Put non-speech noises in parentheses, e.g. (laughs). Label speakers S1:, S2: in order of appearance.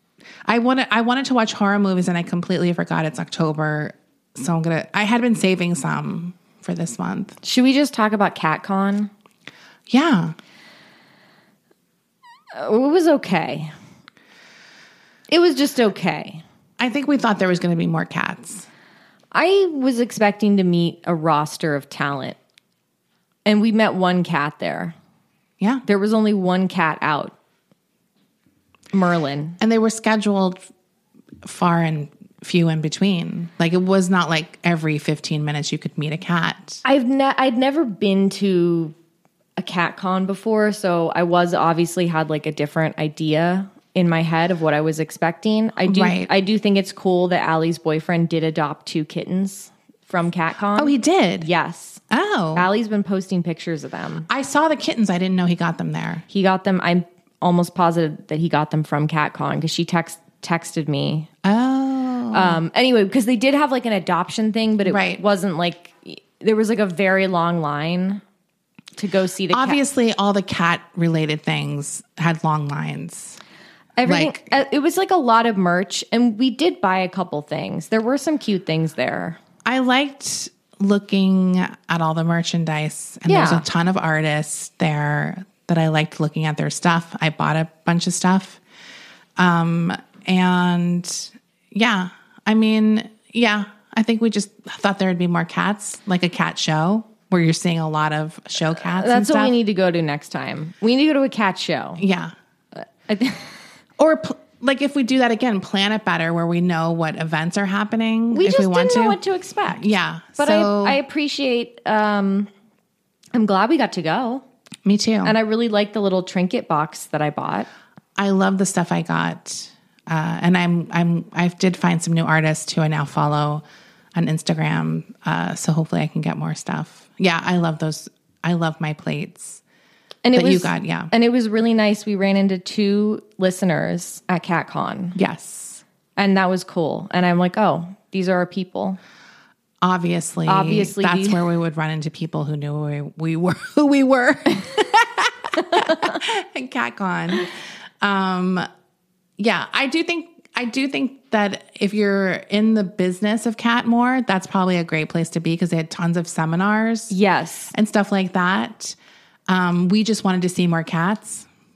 S1: I wanted I wanted to watch horror movies, and I completely forgot it's October. So I'm gonna. I had been saving some for this month.
S2: Should we just talk about CatCon?
S1: Yeah,
S2: Uh, It was okay. It was just okay.
S1: I think we thought there was gonna be more cats.
S2: I was expecting to meet a roster of talent, and we met one cat there.
S1: Yeah,
S2: There was only one cat out. Merlin.
S1: and they were scheduled far and few in between. Like it was not like every 15 minutes you could meet a cat.
S2: I've ne- I'd never been to a cat con before, so I was obviously had like a different idea in my head of what I was expecting. I do
S1: Right.
S2: I do think it's cool that Allie's boyfriend did adopt two kittens from CatCon.
S1: Oh, he did.
S2: yes.
S1: Oh.
S2: Allie's been posting pictures of them.
S1: I saw the kittens. I didn't know he got them there.
S2: He got them. I'm almost positive that he got them from CatCon because she text texted me
S1: Oh.
S2: Um, anyway, because they did have like an adoption thing, but it
S1: Right.
S2: wasn't like there was like a very long line to go see the cat.
S1: Obviously, all the cat related things had long lines.
S2: Everything,
S1: like-
S2: uh, it was like a lot of merch, and we did buy a couple things. There were some cute things there.
S1: I liked looking at all the merchandise, and
S2: Yeah.
S1: there's a ton of artists there that I liked looking at their stuff. I bought a bunch of stuff. Um, and yeah, I mean, yeah, I think we just thought there would be more cats, like a cat show where you're seeing a lot of show cats. and
S2: That's what
S1: stuff.
S2: we need to go to next time. We need to go to a cat show.
S1: Yeah.
S2: I (laughs) think
S1: Or pl- like if we do that again, plan it better where we know what events are happening.
S2: we
S1: if
S2: just
S1: we want
S2: didn't
S1: to.
S2: know what to expect.
S1: Yeah.
S2: But
S1: So-
S2: I, I appreciate. Um, I'm glad we got to go,
S1: Me too.
S2: and
S1: And
S2: I really like the little trinket box that I bought.
S1: I love the stuff I got. Uh, and I'm I'm I did find some new artists who I now follow on Instagram. Uh, so hopefully I can get more stuff. Yeah, I love those. I love my plates.
S2: And it
S1: That you
S2: was
S1: got, yeah.
S2: And it was really nice. We ran into two listeners at CatCon,
S1: Yes,
S2: and that was cool. And I'm like, oh, these are our people.
S1: obviously,
S2: Obviously,
S1: that's
S2: the-
S1: where we would run into people who knew we, we were who we were. (laughs) And CatCon. Um, yeah, I do think I do think that if you're in the business of cat more, that's probably a great place to be because they had tons of seminars.
S2: Yes,
S1: and stuff like that. Um, we just wanted to see more cats,